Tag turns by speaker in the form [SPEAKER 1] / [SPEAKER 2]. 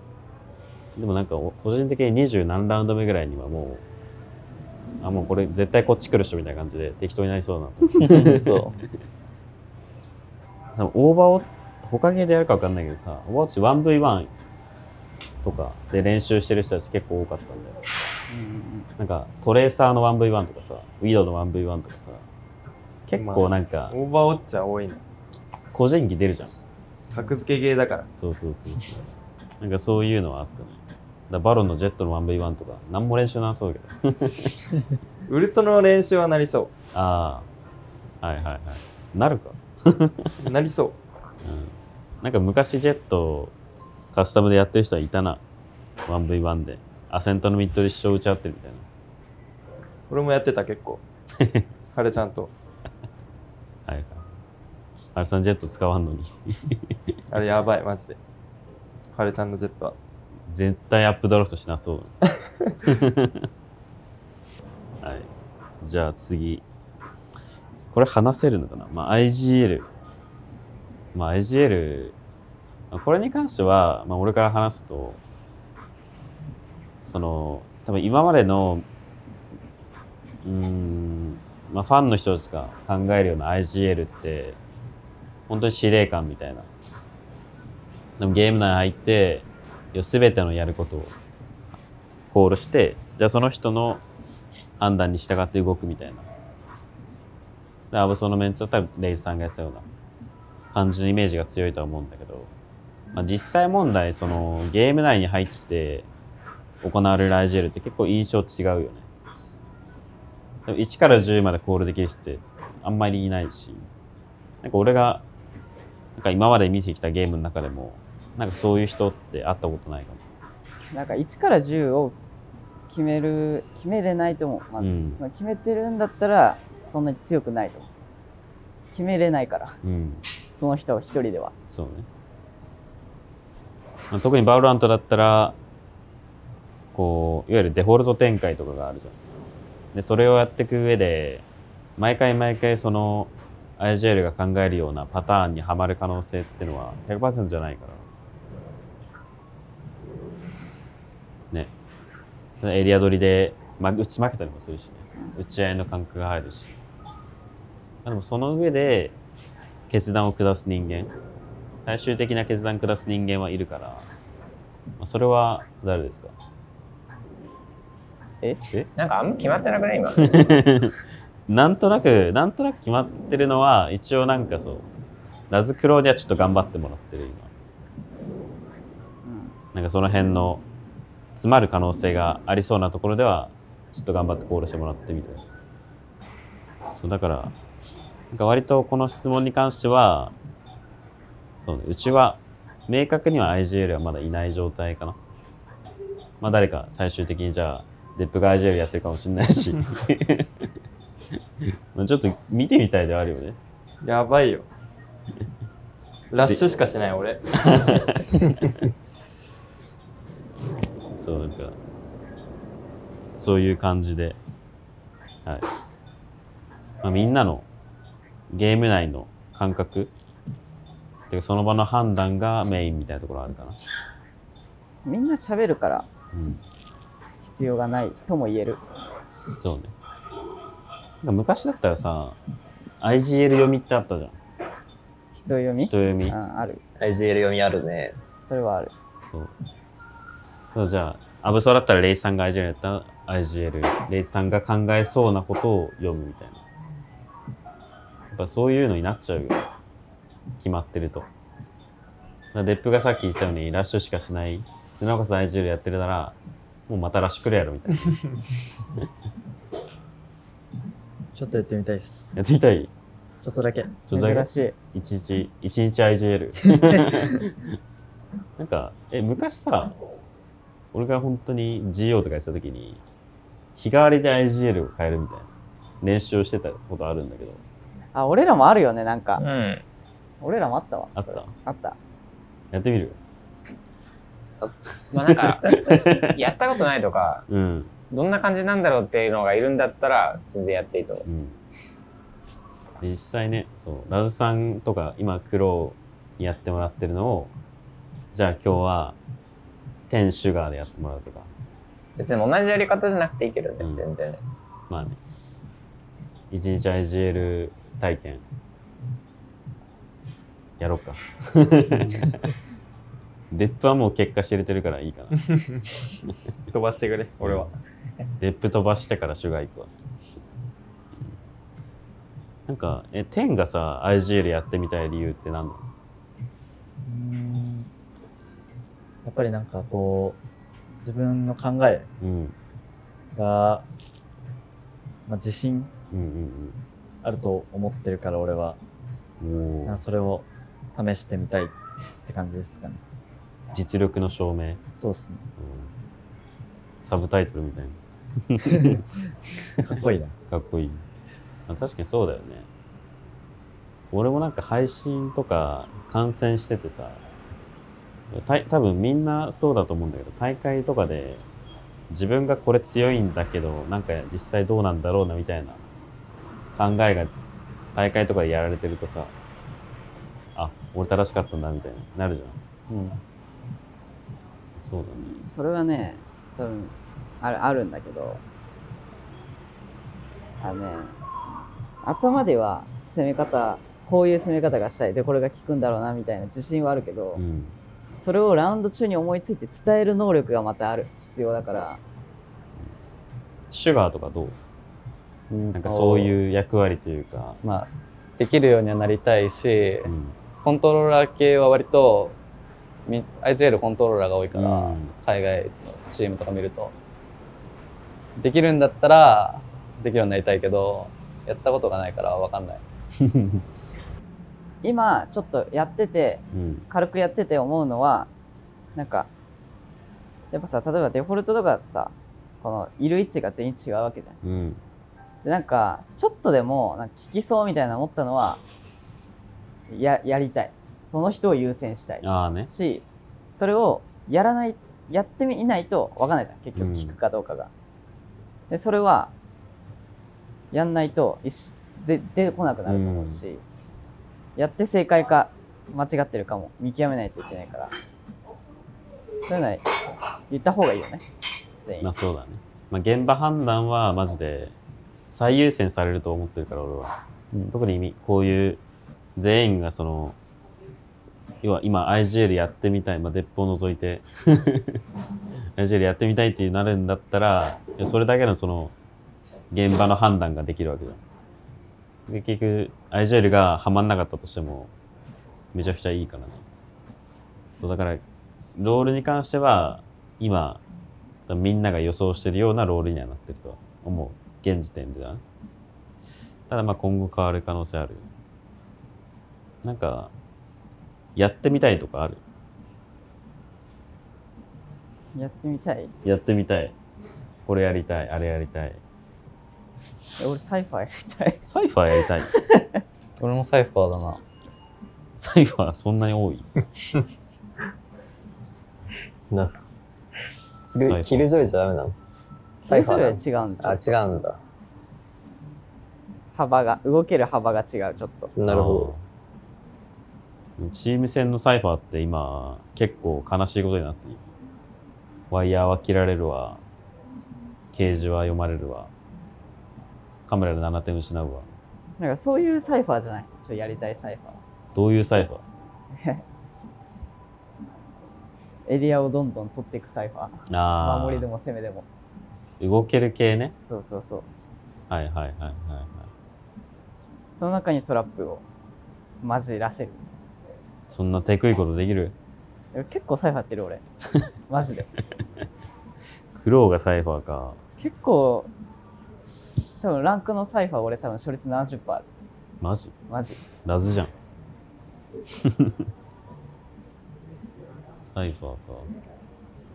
[SPEAKER 1] でもなんかお、個人的に20何ラウンド目ぐらいにはもう、あ、もうこれ絶対こっち来る人みたいな感じで適当になりそうだなと。
[SPEAKER 2] そ
[SPEAKER 1] さオーバーを、他ゲーでやるか分かんないけどさ、オーバーウォッチ 1V1 とかで練習してる人たち結構多かったんだよ。なんか、トレーサーの 1V1 とかさ、ウィドの 1V1 とかさ、結構なんか、
[SPEAKER 3] オーバーウォッチャー多いな
[SPEAKER 1] 個人技出るじゃん。そ
[SPEAKER 3] 格付けゲーだから
[SPEAKER 1] うそうそうそう。なんかそういうのはあったね。だからバロンのジェットの 1V1 とか、何も練習なさそうだけど。
[SPEAKER 3] ウルトの練習はなりそ
[SPEAKER 1] ああ、はいはいはい。なるか。
[SPEAKER 3] うなりそう
[SPEAKER 1] うんなんか昔ジェットカスタムでやってる人はいたな。1V1 で。アセントのミッドで一生打ち合ってるみたいな。
[SPEAKER 3] 俺もやってた結 構ハルさんと
[SPEAKER 1] はいはい。あれさんジェット使わんのに。
[SPEAKER 3] あれやばいマジでハルさんのジェットは
[SPEAKER 1] 絶対アップドラフトしなそう。 はい。じゃあ次。これ話せるのかなまあ IGL。まあ IGL。まあこれに関しては、まあ俺から話すと、その、多分今までの、うーん、まあファンの人たちが考えるような IGL って、本当に司令官みたいな。でもゲーム内入って、すべてのやることをコールしてじゃあその人の判断に従って動くみたいなでアブソのメンツだったらレイズさんがやったような感じのイメージが強いとは思うんだけど、まあ、実際問題そのゲーム内に入って行われる IGL って結構印象違うよねでも1から10までコールできる人ってあんまりいないしなんか俺がなんか今まで見てきたゲームの中でもなんかそういう人って会ったことないかも。
[SPEAKER 4] なんか1から10を決める、決めれないと思う。まず、
[SPEAKER 1] うん
[SPEAKER 4] その決めてるんだったら、そんなに強くないと思う。決めれないから、
[SPEAKER 1] うん、
[SPEAKER 4] その人一人では。
[SPEAKER 1] そうね。まあ特にバウラントだったら、こう、いわゆるデフォルト展開とかがあるじゃん。で、それをやっていく上で、毎回毎回その IGL が考えるようなパターンにはまる可能性っていうのは100%じゃないから。ね。ただエリア取りで、ま、打ち負けたりもするしね。打ち合いの感覚が入るし。まあでもその上で、決断を下す人間最終的な決断を下す人間はいるから、まあ、それは誰ですか
[SPEAKER 4] え
[SPEAKER 1] え
[SPEAKER 5] なんかあんま決まってなくない今
[SPEAKER 1] なんとなくなんとなく決まってるのは一応なんかそうラズクローにはちょっと頑張ってもらってる今
[SPEAKER 4] うん。
[SPEAKER 1] なんかその辺の詰まる可能性がありそうなところではちょっと頑張ってコールしてもらってみたいなそうだからなんか割とこの質問に関してはそう,、ね、うちは明確には IGL はまだいない状態かなまあ誰か最終的にじゃあデップが IGL やってるかもしれないしまあちょっと見てみたいではあるよね
[SPEAKER 3] やばいよラッシュしかしない俺
[SPEAKER 1] そうなんかそういう感じで、はいまあ、みんなのゲーム内の感覚てかその場の判断がメインみたいなところあるかな
[SPEAKER 4] みんな喋るから
[SPEAKER 1] うん、
[SPEAKER 4] 必要がないとも言える。
[SPEAKER 1] そうねなんか昔だったらさ IGL 読みってあったじゃん
[SPEAKER 4] 人読み
[SPEAKER 1] 人読み
[SPEAKER 4] あある。
[SPEAKER 6] IGL 読みあるね。
[SPEAKER 4] それはある。
[SPEAKER 1] そうそうじゃあアブソだったらレイジさんが IGL やったら IGL レイジさんが考えそうなことを読むみたいなやっぱそういうのになっちゃうよ決まってるとだからデップがさっき言ってたようにラッシュしかしないでなおかつ IGL やってるならもうまたラッシュくれやろみたいな
[SPEAKER 7] ちょっとやってみたいです。
[SPEAKER 1] やってみたい
[SPEAKER 7] ちょっとだけ。
[SPEAKER 1] ちょっとだけ
[SPEAKER 4] 珍しい。
[SPEAKER 1] 一日、一日 IGL。なんか、え、昔さ、俺が本当に GO とかやってた時に、日替わりで IGL を変えるみたいな練習をしてたことあるんだけど、
[SPEAKER 4] あ、俺らもあるよね、なんか
[SPEAKER 5] う。ん。
[SPEAKER 4] 俺らもあったわ。
[SPEAKER 1] あった
[SPEAKER 4] あった。
[SPEAKER 1] やってみる
[SPEAKER 5] まあなんか、 やったことないとか、
[SPEAKER 1] うん。
[SPEAKER 5] どんな感じなんだろうっていうのがいるんだったら、全然やっていいと思う。
[SPEAKER 1] うん。で実際ね、そう、ラズさんとか、今、苦労にやってもらってるのを、じゃあ今日は、テンシュガーでやってもらうとか、
[SPEAKER 5] 別に同じやり方じゃなくていいけどね、
[SPEAKER 1] うん
[SPEAKER 5] 全然。
[SPEAKER 1] まあね。一日 IGL 体験。やろうか。 デップはもう結果知れてるからいいかな。
[SPEAKER 3] 飛ばしてくれ、俺は。。
[SPEAKER 1] デップ飛ばしてからシュガー行くわ。なんか、え、テンがさ、IGL やってみたい理由って何なの
[SPEAKER 7] うーんやっぱりなんかこう、自分の考え
[SPEAKER 1] うん。
[SPEAKER 7] が、まあ、自信
[SPEAKER 1] うん
[SPEAKER 7] あると思ってるから俺は、
[SPEAKER 1] うんうん。
[SPEAKER 7] な
[SPEAKER 1] お
[SPEAKER 7] んか
[SPEAKER 1] ー
[SPEAKER 7] それを試してみたいって感じですかね。
[SPEAKER 1] 実力の証明。うん
[SPEAKER 7] そうですね。
[SPEAKER 1] サブタイトルみたいな。
[SPEAKER 7] かっこいいな。
[SPEAKER 1] かっこいい。まあ、確かにそうだよね。俺もなんか配信とか観戦しててさ、た多分みんなそうだと思うんだけど、大会とかで自分がこれ強いんだけど、なんか実際どうなんだろうなみたいな考えが大会とかでやられてるとさ、あ、俺正しかったんだみたいになるじゃん。うん。そうだね。
[SPEAKER 4] それはね、多分あるあるんだけど、あのね、頭では攻め方、こういう攻め方がしたい、で、これが効くんだろうなみたいな自信はあるけど、
[SPEAKER 1] うん。
[SPEAKER 4] それをラウンド中に思いついて伝える能力がまたある、必要だから、
[SPEAKER 1] シュガーとかどうなんかそういう役割というか、
[SPEAKER 2] まあ、できるようにはなりたいし、
[SPEAKER 1] うん
[SPEAKER 2] コントローラー系は割と、み IGL コントローラーが多いから、
[SPEAKER 1] うん
[SPEAKER 2] 海外のチームとか見ると。できるんだったら、できるようになりたいけど、やったことがないからわかんない。
[SPEAKER 4] 今、ちょっとやってて、
[SPEAKER 1] うん
[SPEAKER 4] 軽くやってて思うのは、なんか、やっぱさ、例えばデフォルトとかだとさ、このいる位置が全員違うわけじゃん。
[SPEAKER 1] うん
[SPEAKER 4] でなんかちょっとでもなんか聞きそうみたいな思ったのはややりたいその人を優先したい
[SPEAKER 1] ああね
[SPEAKER 4] しそれをやらないやってみないと分かんないじゃん結
[SPEAKER 1] うん
[SPEAKER 4] 局聞くかどうかが、でそれはやんないと一しで出てこなくなると思うし、やって正解か間違ってるかも見極めないといけないからそういうのは言った方がいいよね全員、
[SPEAKER 1] まあそうだね、まあ、現場判断はマジで最優先されると思ってるから俺は、特にみこういう全員がその要は今 IGL やってみたい、まあ、鉄砲を除いて IGL やってみたいってなるんだったらいやそれだけのその現場の判断ができるわけじゃんで結局 IGL がハマんなかったとしてもめちゃくちゃいいからねそうだからロールに関しては今みんなが予想してるようなロールにはなってるとは思う現時点ではただまあ今後変わる可能性あるなんかやってみたいとかある
[SPEAKER 4] やってみたい
[SPEAKER 1] やってみたいこれやりたいあれやりたい
[SPEAKER 4] え俺サイファーやりたい
[SPEAKER 1] サイファーやりたい
[SPEAKER 2] 俺もサイファーだな。
[SPEAKER 1] サイファーそんなに多い
[SPEAKER 6] キルキルジョイじゃダメなのサイファーなの
[SPEAKER 4] それぞれ違うんだ
[SPEAKER 6] あ、違うんだ。
[SPEAKER 4] 幅が動ける幅が違うちょっと
[SPEAKER 6] なるほ
[SPEAKER 1] あーチーム戦のサイファーって今結構悲しいことになっているワイヤーは切られるわ。ケージは読まれるわ。カメラで7点失うわ。
[SPEAKER 4] なんかそういうサイファーじゃない。ちょっとやりたいサイファ
[SPEAKER 1] どういうサイファー
[SPEAKER 4] ー。エリアをどんどん取っていくサイファー。
[SPEAKER 1] あ
[SPEAKER 4] 守りで
[SPEAKER 1] あ
[SPEAKER 4] も攻めでも。
[SPEAKER 1] 動ける系ね。
[SPEAKER 4] そうそうそう。
[SPEAKER 1] はいはいはいはい、はい。
[SPEAKER 4] その中にトラップを混じらせる。
[SPEAKER 1] そんな手くいことできる
[SPEAKER 4] 結構サイファーやってる俺。マジで。
[SPEAKER 1] 苦労がサイファーか。
[SPEAKER 4] 結構、多分ランクのサイファー俺多分勝率70%ある。
[SPEAKER 1] マジ
[SPEAKER 4] マジ。
[SPEAKER 1] ラズじゃん。 サイファーか。